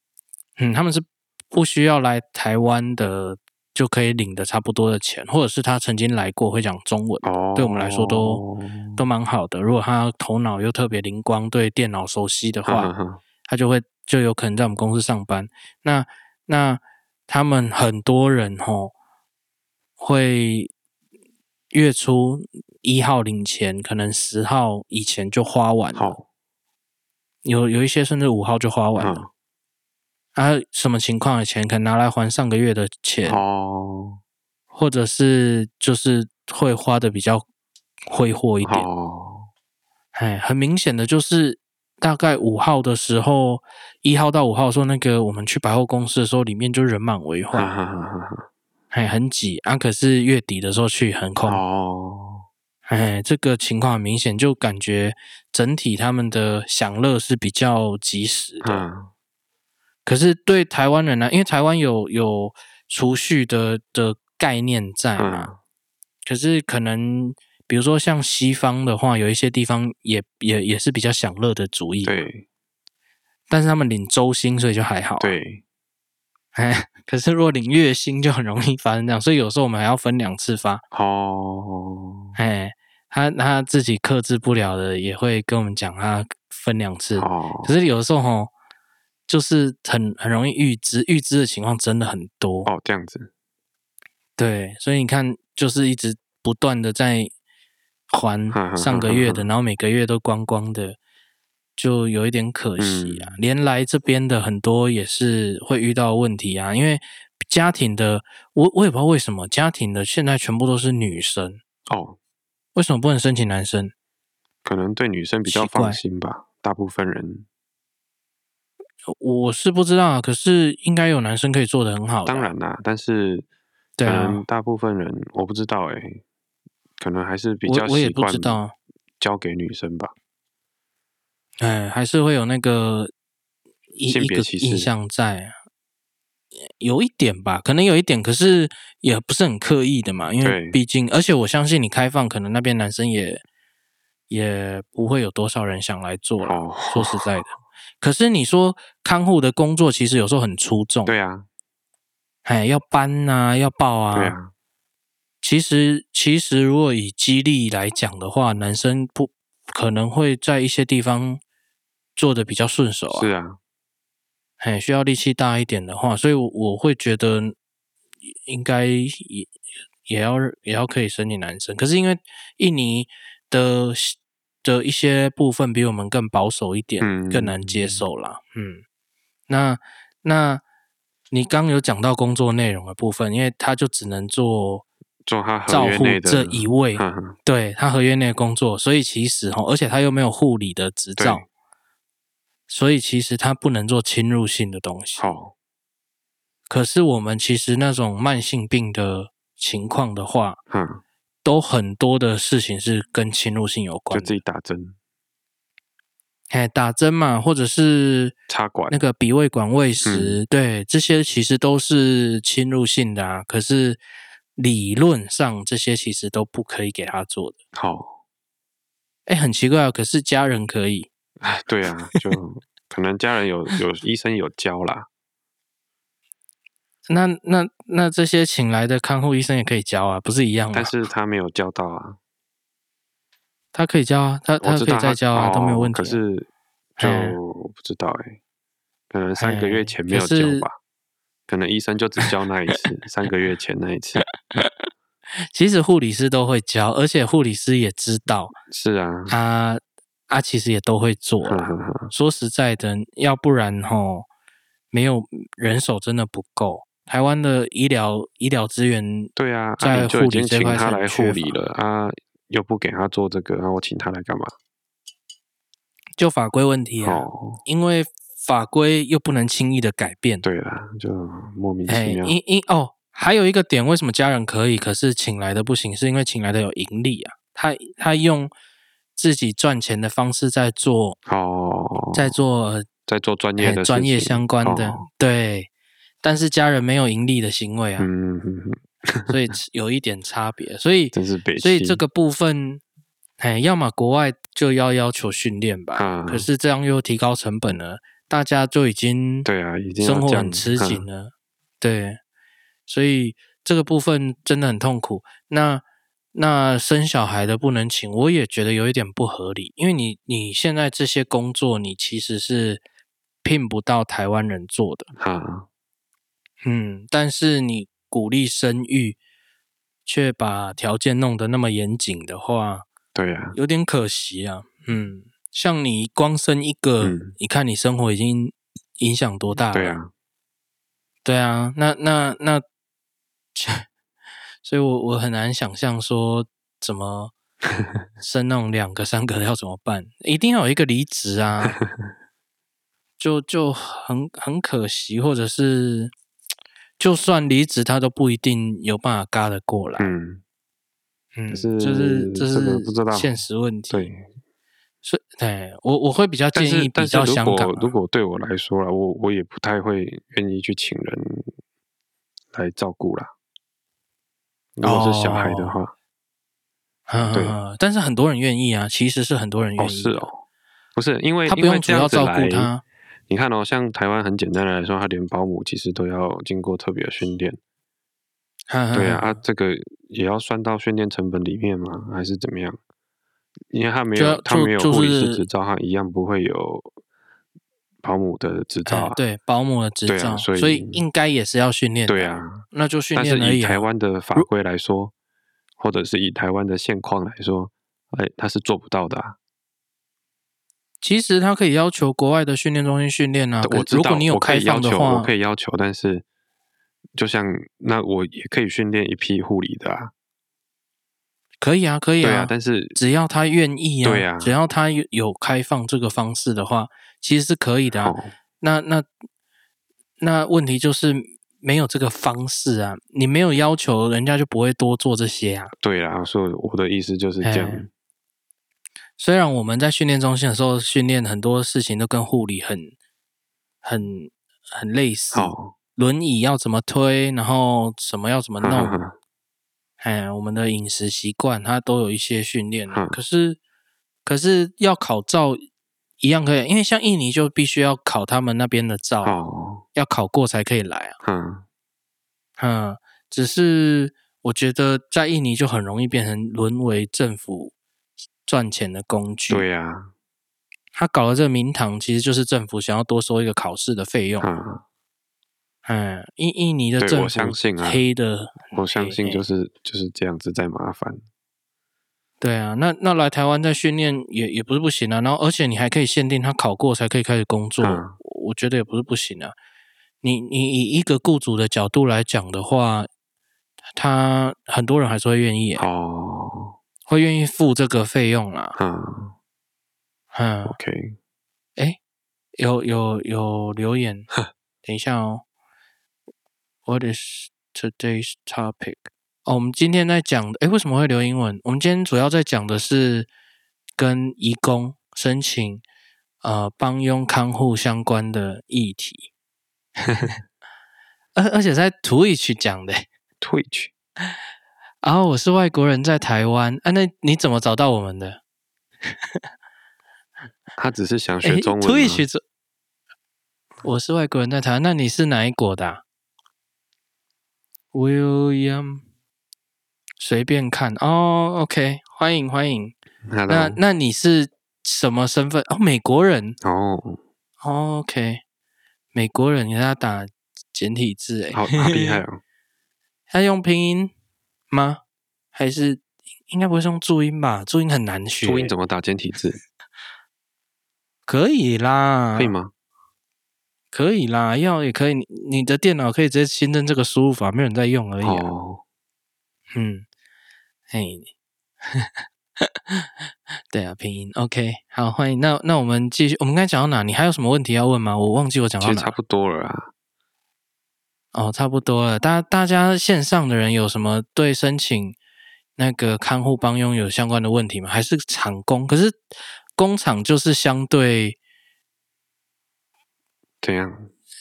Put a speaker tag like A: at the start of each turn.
A: 嗯，他们是不需要来台湾的就可以领的差不多的钱，或者是他曾经来过会讲中文，
B: 哦，
A: 对我们来说都都蛮好的。如果他头脑又特别灵光，对电脑熟悉的
B: 哼
A: 话，
B: 嗯哼哼
A: 他就会就有可能在我们公司上班。那那他们很多人吼会月初一号领钱，可能十号以前就花完了，
B: 好，
A: 有有一些甚至五号就花完了。
B: 嗯，
A: 啊，什么情况的钱可能拿来还上个月的钱，
B: 哦，
A: 或者是就是会花的比较挥霍一点。
B: 哦，
A: 哎，很明显的就是大概五号的时候，一号到五号说那个我们去百货公司的时候，里面就人满为
B: 哈
A: 患，
B: 哈哈哈哈，
A: 哎，很挤啊。可是月底的时候去很空，
B: 哦，
A: 哎，这个情况很明显，就感觉整体他们的享乐是比较及时的。
B: 嗯，
A: 可是对台湾人呢、因为台湾有有储蓄的的概念在嘛，
B: 嗯，
A: 可是可能比如说像西方的话，有一些地方也也也是比较享乐的主义，
B: 对
A: 但是他们领周薪，所以就还好、，
B: 对，
A: 哎， 可是如果领月薪就很容易发生这样，所以有时候我们还要分两次发，
B: 哦，
A: 哎，他他自己克制不了的也会跟我们讲他分两次，
B: 哦
A: 可，是有时候吼就是很很容易预支，预支的情况真的很多，
B: 哦，这样子，
A: 对，所以你看，就是一直不断的在还上个月的，然后每个月都光光的，就有一点可惜
B: 嗯
A: 啊。连来这边的很多也是会遇到问题啊，因为家庭的，我我也不知道为什么家庭的现在全部都是女生，
B: 哦，
A: 为什么不能申请男生？
B: 可能对女生比较
A: 奇怪
B: 放心吧，大部分人，
A: 我是不知道啊，可是应该有男生可以做的很好的啊、
B: 当然嗯啦，但是可
A: 对啊
B: 能大部分人我不知道哎、可能还是比较
A: 我我也
B: 习
A: 不
B: 惯
A: 知道啊，
B: 交给女生吧。
A: 哎，还是会有那个一
B: 性
A: 一
B: 别
A: 个
B: 歧视
A: 印象在啊，有一点吧，可能有一点，可是也不是很刻意的嘛，因为
B: 对
A: 毕竟，而且我相信你开放，可能那边男生也也不会有多少人想来做了。
B: 哦，
A: 说实在的，可是你说看护的工作其实有时候很出众，
B: 对啊，
A: 哎，要搬啊，要抱
B: 对啊，
A: 其实，其实如果以激励来讲的话，男生不可能会在一些地方做的比较顺手啊
B: 是，啊，
A: 很需要力气大一点的话，所以我我会觉得应该也也要也要可以申请男生。可是因为印尼的的一些部分比我们更保守一点，
B: 嗯
A: 更难接受啦。嗯，那那你刚有讲到工作内容的部分，因为他就只能做
B: 做他合
A: 照
B: 约
A: 护
B: 内的
A: 这一位，
B: 哼哼
A: 对他合约内的工作，所以其实哈，而且他又没有护理的执
B: 对
A: 照，所以其实他不能做侵入性的东西。
B: 好，
A: 可是我们其实那种慢性病的情况的话，
B: 嗯，
A: 都很多的事情是跟侵入性有
B: 就
A: 关
B: 自
A: 的。
B: 己打针
A: 哎，打针嘛，或者是
B: 插管
A: 那，个鼻胃管喂
B: 嗯
A: 食，对，这些其实都是侵入性的啊。可是理论上这些其实都不可以给他做的。
B: 好，
A: 哎，很奇怪啊，可是家人可以。
B: 哎对啊，就可能家人有有医生有教 啦，
A: 那那那这些请来的看护医生也可以教啊，不是一样吗？
B: 但是他没有教到啊，
A: 他可以教啊，他
B: 我
A: 他
B: 知
A: 可
B: 道
A: 以再教啊，
B: 哦
A: 都没有问题啊、
B: 可是就
A: 嗯
B: 我不知道哎、可能三个
A: 哎
B: 月前没有
A: 可
B: 教
A: 是
B: 吧，可能医生就只教那一次，三个月前那 一次。
A: 其实护理师都会教，而且护理师也知道
B: 是啊，
A: 啊啊，其实也都会做
B: 呵
A: 啦。
B: 呵呵
A: 说实在的，要不然吼，没有人手真的不够。台湾的医疗医疗资源，
B: 对啊，啊
A: 在
B: 你就
A: 护
B: 已
A: 理
B: 经
A: 这
B: 请
A: 块
B: 他
A: 是
B: 来
A: 很
B: 护
A: 缺
B: 理
A: 乏
B: 了啊，又不给他做这个，那我请他来干嘛？
A: 就法规问题啊，
B: 哦，
A: 因为法规又不能轻易的改变。
B: 对啊啦，就莫名
A: 哎，
B: 其妙。
A: 因因哦，还有一个点，为什么家人可以，可是请来的不行？是因为请来的有盈利啊，他他用自己赚钱的方式在做，
B: 哦，
A: 在做呃
B: 在做专业
A: 哎
B: 的事
A: 专业
B: 情
A: 相关的，
B: 哦
A: 对。但是家人没有盈利的行为啊，
B: 嗯，嗯嗯
A: 所以有一点差别。所以
B: 真是北
A: 所以这
B: 西
A: 个部分，哎，要么国外就要要求训练吧，
B: 啊
A: 可是这样又提高成本了，大家就已经
B: 对啊，已经要
A: 生活
B: 这
A: 很
B: 样
A: 吃
B: 嗯
A: 紧了，对，所以这个部分真的很痛苦。那那生小孩的不能请，我也觉得有一点不合理，因为你你现在这些工作，你其实是聘不到台湾人做的，
B: 啊，
A: 嗯，但是你鼓励生育，却把条件弄得那么严谨的话，
B: 对啊，
A: 有点可惜啊。嗯，像你光生一个，
B: 嗯
A: 你看你生活已经影响多大了。
B: 对，啊，
A: 对啊，那那那， 所以我我很难想象说怎 么生那种两个三个的要怎么办，一定要有一个离职 啊，就就很很可惜，或者是就算离职，他都不一定有办法嘎得过来。
B: 嗯，
A: 嗯，
B: 是
A: 就是这
B: 这个不知道
A: 是现实问题。
B: 对。
A: 所以，哎，我我会比较
B: 但
A: 建
B: 是
A: 议比
B: 但是
A: 较
B: 如
A: 香港、
B: 果
A: 啊
B: 如果对我来说啦，我我也不太会愿意去请人来照顾啦。如果是小
A: 哦
B: 孩的话，
A: 嗯
B: 对
A: 嗯嗯但是很多人愿意啊，其实是很多人愿意、
B: 哦是哦，，不是因为
A: 他不
B: 因为
A: 用主
B: 这
A: 要
B: 样子
A: 照顾
B: 来，
A: 他，
B: 你看哦，像台湾很简单的来说，他连保姆其实都要经过特别的训练，
A: 嗯
B: 对啊，
A: 嗯
B: 啊这个也要算到训练成本里面吗？还是怎么样？因为他没
A: 就要
B: 有他
A: 就
B: 没有
A: 就
B: 护理师
A: 是
B: 执照，他一样不会有保姆的执照
A: 哎
B: 啊。
A: 对保姆的执
B: 对啊
A: 照，
B: 所以
A: 应该也是要训练，
B: 对，啊，
A: 那就训
B: 但是
A: 练而
B: 以
A: 已、啊。
B: 台湾的法规来说，或者是以台湾的现况来说，哎，他是做不到的啊。
A: 其实他可以要求国外的训练中心训练啊，可
B: 我知
A: 如
B: 道，
A: 果你有
B: 我可
A: 开
B: 以要
A: 放的
B: 求，
A: 话，
B: 我可以要求，但是就像那我也可以训练一批护理的啊，
A: 可以啊，可以
B: 对
A: 啊，
B: 啊，但是
A: 只要他愿意啊，
B: 对啊
A: 只要他有有开放这个方式的话，其实是可以的啊、
B: 哦，
A: 那那那问题就是没有这个方式啊，你没有要求，人家就不会多做这些啊。
B: 对啊，所以我的意思就是这
A: 哎
B: 样，
A: 虽然我们在训练中心的时候，训练很多事情都跟护理很很很类似，
B: 哦，
A: 轮椅要怎么推，然后什么要怎么
B: 哈哈
A: 弄，
B: 哈
A: 哎，我们的饮食习惯它都有一些训练啊
B: 嗯
A: 可是可是要考照一样可以，因为像印尼就必须要考他们那边的照，
B: 哦，
A: 要考过才可以来啊。
B: 嗯，
A: 嗯，只是我觉得在印尼就很容易变成沦为政府赚钱的工具。
B: 对啊呀，
A: 他搞了这个名堂，其实就是政府想要多收一个考试的费用。
B: 嗯。
A: 嗯，印印尼的
B: 对
A: 政府
B: 我相信啊
A: 黑的，
B: 我相信
A: 嘿
B: 就是就是这样子在麻烦，
A: 对啊，那那来台湾再训练也也不是不行啊。然后而且你还可以限定他考过才可以开始工作，
B: 嗯
A: 我我觉得也不是不行啊。你你以一个雇主的角度来讲的话，他很多人还是会愿意啊、
B: 哦，
A: 会愿意付这个费用啦。
B: 嗯
A: 嗯，
B: ，OK，
A: 有有有留言，等一下哦。What is today's topic？哦，我们今天在讲的，诶，为什么会留英文？我们今天主要在讲的是跟移工申请呃帮佣看护相关的议题，而而且在 Twitch 讲的。
B: Twitch
A: 然后我是外国人在台湾，啊，那你怎么找到我们的？
B: 他只是想
A: 诶
B: 学中文、啊，
A: 哎 Twitch 这我是外国人在台湾，那你是哪一国的、啊、？William，随便看哦。OK，欢迎欢迎。
B: Hello，
A: 那那你是什么身份？哦，美国人。
B: 哦，
A: 哦 OK，美国人，你看他打简体字，哎，
B: 好好厉 害！哦，
A: 他用拼音吗？还是应该不是用注音吧？注音很难学。
B: 注音怎么打简体字？
A: 可以啦？
B: 可以吗？
A: 可以啦，要也可以，你你的电脑可以直接新增这个输入啊法，没有人在用而已、啊。
B: 哦，
A: 嗯，嘿， 对啊，拼音 OK，好，欢迎。那那我们继续，我们刚才讲到哪？你还有什么问题要问吗？我忘记我讲
B: 其
A: 到
B: 实
A: 哪
B: 差
A: 了。
B: 不多了啊。
A: 哦，差不多了。大大家线上的人有什么对申请那个看护帮佣有相关的问题吗？还是厂工？可是工厂就是相对，
B: 怎样？